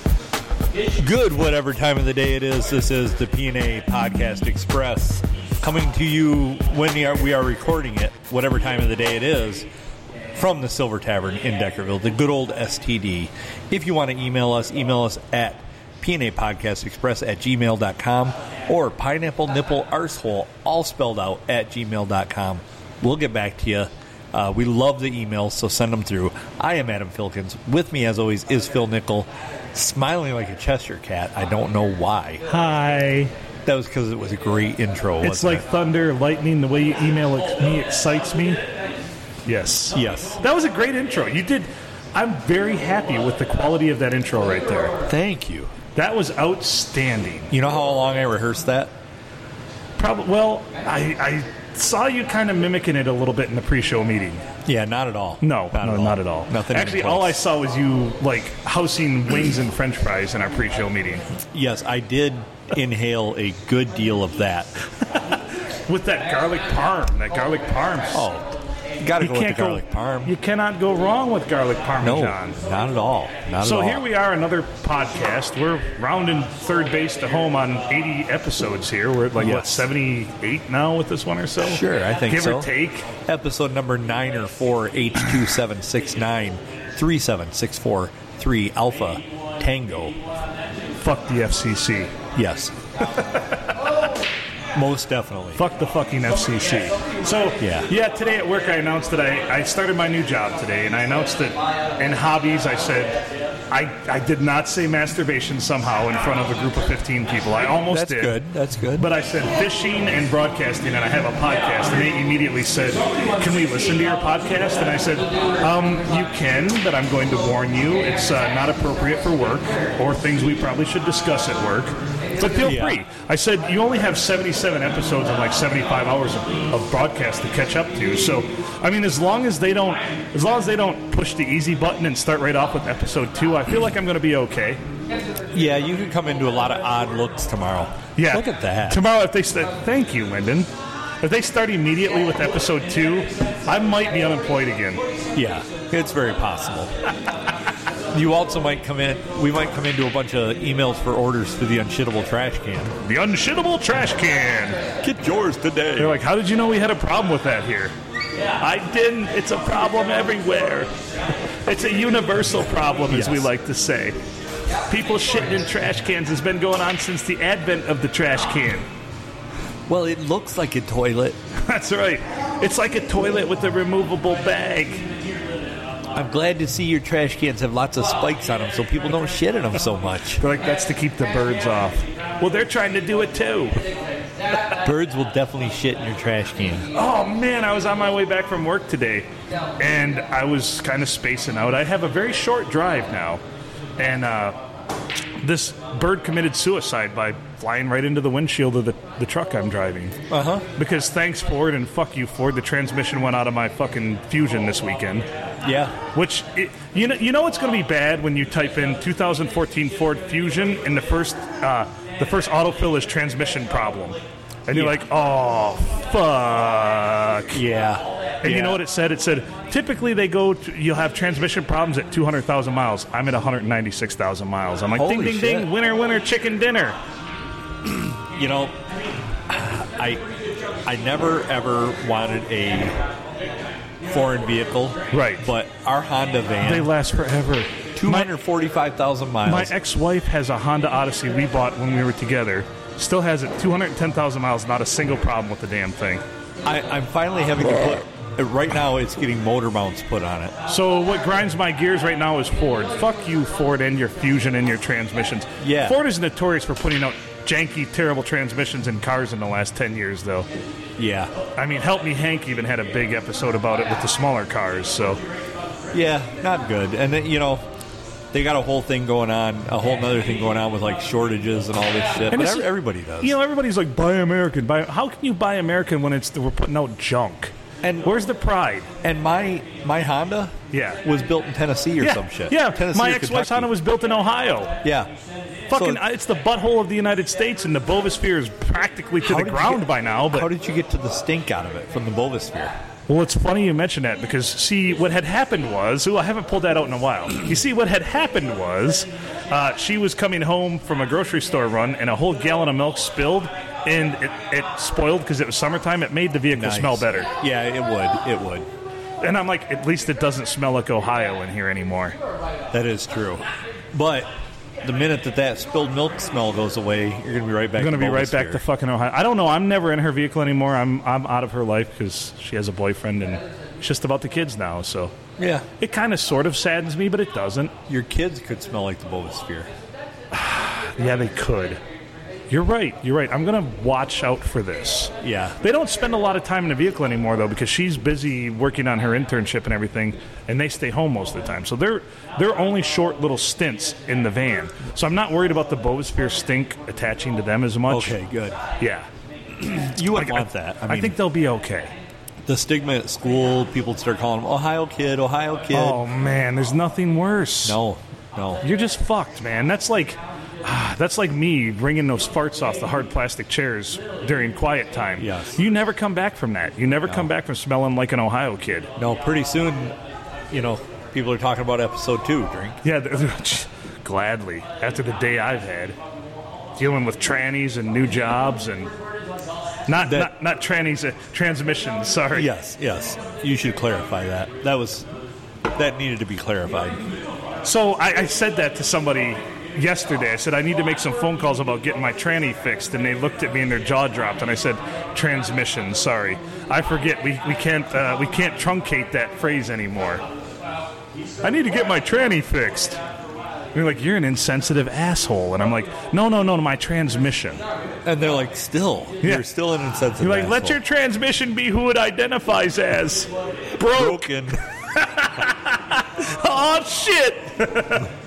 whatever time of the day it is, this is the P&A Podcast Express coming to you when we are, we are recording it, whatever time of the day it is, from the Silver Tavern in Deckerville, the good old STD. If you want to email us, email us at PNA Podcast Express at gmail.com or pineapple nipple arsehole, all spelled out, at gmail.com. We'll get back to you. Uh, we love the emails, so send them through. I am Adam Filkins. With me, as always, is Phil Nickel, smiling like a Cheshire cat. I don't know why. Hi. That was because it was a great intro. It's wasn't like thunder, lightning. The way you email it me excites me. Yes. it? yes. That was a great intro. You did. I'm very happy with the quality of that intro right there. Thank you. That was outstanding. You know how long I rehearsed that? Probably. Well, I, I saw you kind of mimicking it a little bit in the pre-show meeting. Yeah, not at all. No, not no, at all. not at all. Nothing. Actually, even all I close. saw was you like housing wings and French fries in our pre-show meeting yes, I did inhale a good deal of that. with that garlic parm. That garlic parm. Oh, gotta you go with the can't garlic parm. You cannot go wrong with garlic no, parmesan. not at all. Not So at all. here we are, another podcast. We're rounding third base to home on 80 episodes here. We're at like, what, Yes. 78 now with this one or so? Sure, I think Give so. or take. Episode number nine or four, H two seven six nine three seven six four three Alpha Tango. Fuck the FCC. Yes. Most definitely. Fuck the fucking FCC. So, Yeah. today at work I announced that I, I started my new job today, and I announced that in hobbies I said I, I did not say masturbation somehow in front of a group of 15 people. I almost That's did. good. That's good. But I said fishing and broadcasting, and I have a podcast. And they immediately said, "Can we listen to your podcast?" And I said, um, "You can, but I'm going to warn you, it's uh, not appropriate for work or things we probably should discuss at work." But feel Yeah. free. I said you only have 77 episodes and like 75 hours of, of broadcast to catch up to. So, I mean, as long as they don't, as long as they don't push the easy button and start right off with episode two, I feel like I'm going to be okay. yeah, you could come into a lot of odd looks tomorrow. Yeah. Look at that. Tomorrow, if they st- thank you, Lyndon. If they start immediately with episode two, I might be unemployed again. Yeah, it's very possible. you also might come in. We might come into a bunch of emails for orders for the unshittable trash can. The unshittable trash can. Get yours They're today. like, how did you know we had a problem with that here? I didn't. It's a problem everywhere. It's a universal problem, as we Yes. like to say. People shitting in trash cans has been going on since the advent of the trash can. Well, it looks like a toilet. That's right. It's like a toilet with a removable bag. I'm glad to see your trash cans have lots of spikes on them, so people don't shit in them so much. They're like, that's to keep the birds off. Well, they're trying to do it too. Birds will definitely shit in your trash can. Oh man, I was on my way back from work today, and I was kind of spacing out. I have a very short drive now, and uh, this bird committed suicide by flying right into the windshield of the, the truck I'm driving. Uh huh. Because thanks Ford and fuck you Ford, the transmission went out of my fucking Fusion this weekend. Yeah. Which it, you know, you know it's going to be bad when you type in 2014 Ford Fusion and the first uh, the first autofill is transmission problem, and you're Yeah. like, oh fuck. Yeah. And you know what it said? It said typically they go. To, you'll have transmission problems at 200,000 miles. I'm at 196,000 miles. I'm like, Holy ding, ding, shit. ding, winner, winner, chicken dinner. You know, I I never ever wanted a foreign vehicle. Right. But our Honda van. They last forever. My, 245,000 my miles. ex-wife has a Honda Odyssey we bought when we were together. Still has it 210,000 miles. Not a single problem with the damn thing. I, I'm finally having to put. Right now, it's getting motor mounts put on it. So what grinds my gears right now is Ford. Fuck you, Ford, and your Fusion and your transmissions. Yeah. Ford is notorious for putting out janky, terrible transmissions in cars in the last 10 years, though. Yeah, I mean, Help Me Hank even had a big episode about it with the smaller cars. So yeah, not good. And then, you know, they got a whole thing going on, a whole other thing going on with like shortages and all this shit. And But it's- ev- everybody does. you know, everybody's like, "Buy American." Buy. How can you buy American when it's we're putting out junk? And- where's the pride? and my my Honda, Yeah. was built in Tennessee or yeah, some shit. yeah. Tennessee My or ex-wife's Kentucky. Honda was built in Ohio. yeah. Fucking, So- I it's the butthole of the United States, and the bovisphere is practically to How the did you ground get- by now. But how did you get to the stink out of it from the bovisphere? Well, it's funny you mention that because see what had happened was. Ooh, I haven't pulled that out in a while. You see what had happened was, uh, Uh, she was coming home from a grocery store run, and a whole gallon of milk spilled, and it, it spoiled because it was summertime. It made the vehicle Nice. smell better. Yeah, it would. It would. And I'm like, at least it doesn't smell like Ohio in here anymore. That is true. But the minute that that spilled milk smell goes away, you're going to be right back. I'm to gonna be right back Bulbasphere. to fucking Ohio. I don't know. I'm never in her vehicle anymore. I'm I'm out of her life because she has a boyfriend and it's just about the kids now. So yeah, it kind of sort of saddens me, but it doesn't. your kids could smell like the Bulbasphere. Yeah, they could. You're right. You're right. I'm gonna watch out for this. Yeah, They don't spend a lot of time in the vehicle anymore though because she's busy working on her internship and everything, and they stay home most of the time. So they're they're only short little stints in the van. So I'm not worried about the Bovisphere stink attaching to them as much. Okay, good. Yeah. You wouldn't want that. I, mean, I think they'll be okay. the stigma at school, people start calling them Ohio kid, Ohio kid. Oh man, there's nothing worse. No, no. You're just fucked, man. That's like ah, that's like me wringing those farts off the hard plastic chairs during quiet time. Yes. You never come back from that. You never come back from smelling like an Ohio kid. No, pretty soon, you know, people are talking about episode two drink. Yeah, th- th- gladly. After the day I've had dealing with trannies and new jobs and not That- not, not trannies, uh, transmissions, sorry. Yes, yes. You should clarify that. That was that needed to be clarified. So I, I said that to somebody yesterday. I said I need to make some phone calls about getting my tranny fixed, and they looked at me and their jaw dropped. And I said, "Transmission, sorry, I forget. We, we can't uh, we can't truncate that phrase anymore. I need to get my tranny fixed." And they're like, "You're an insensitive asshole," and I'm like, "No, no, no, my transmission." And they're like, still, Yeah. you're still an insensitive. You're like, "Let asshole." your transmission be who it identifies as." Broke. broken. Oh shit.